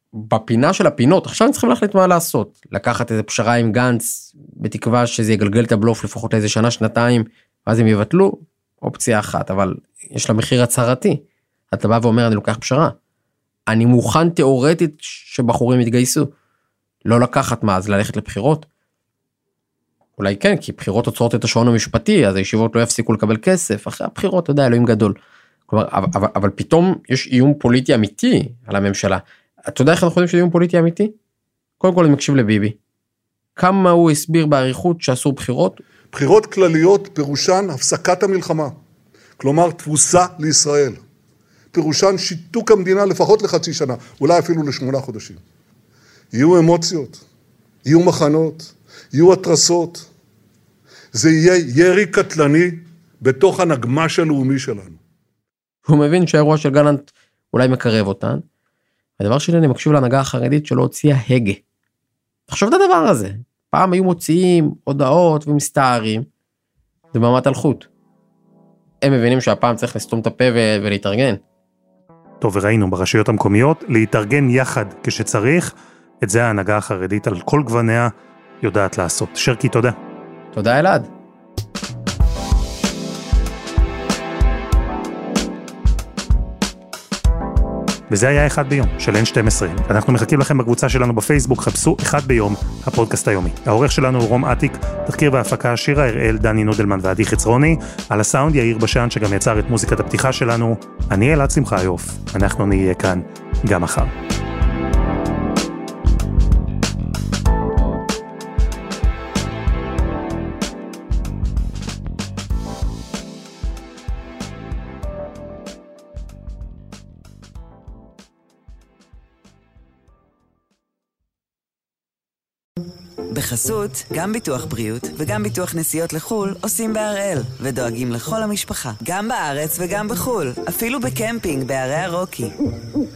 בפינה של הפינות, עכשיו הם צריכים להחליט מה לעשות. לקחת איזה פשרה עם גנץ, בתקווה שזה יגלגל את הבלוף לפחות לאיזה שנה, שנתיים, ואז הם יבטלו, אופציה אחת, אבל יש לה מחיר הצהרתי. אתה בא ואומר אני לוקח פשרה. אני מוכן תיאורטית שבחורים יתגייסו. לא לקחת מה אז ללכת לבחירות. אולי כן כי בחירות עוצרות את השעון המשפטי אז הישיבות לא יפסיקו לקבל כסף אחרי הבחירות אתה יודע אלוהים גדול. כלומר אבל, אבל פתאום יש איום פוליטי אמיתי על הממשלה. אתה יודע איך אנחנו יודעים שזה איום פוליטי אמיתי? קודם כל אני מקשיב לביבי. כמה הוא הסביר באריכות שאסור בחירות. בחירות כלליות פירושן הפסקת המלחמה. כלומר תבוסה לישראל. פירושן שיתוק המדינה לפחות לחצי שנה, אולי אפילו לשמונה חודשים. יהיו אמוציות, יהיו מחנות, יהיו התרסות. זה יהיה ירי קטלני בתוך הנגמש הלאומי שלנו. הוא מבין שהאירוע של גלנט אולי מקרב אותן. הדבר שני, אני מקשיב להנהגה החרדית שלא הוציאה הגה. תחשוב את הדבר הזה. פעם היו מוציאים הודעות ומסתערים, דממת אלחוט. הם מבינים שהפעם צריך לסתום את הפה ולהתארגן. טוב, וראינו ברשויות המקומיות, להתארגן יחד כשצריך, את זה ההנהגה החרדית על כל גווניה יודעת לעשות. שרקי, תודה. תודה אלעד. וזה היה אחד ביום של N12. אנחנו מחכים לכם בקבוצה שלנו בפייסבוק, חפשו אחד ביום, הפודקאסט היומי. העורך שלנו הוא רום אטיק, תחקיר והפקה שירה הראל, דני נודלמן ועדי חצרוני, על הסאונד יאיר בשן שגם יצר את מוזיקת הפתיחה שלנו. אני אלעד שמחיוף, אנחנו נהיה כאן גם מחר. בחסות, גם ביטוח בריאות וגם ביטוח נסיעות לחו"ל עושים בהראל, ודואגים לכל המשפחה, גם בארץ וגם בחו"ל, אפילו בקמפינג בערי הרוקי.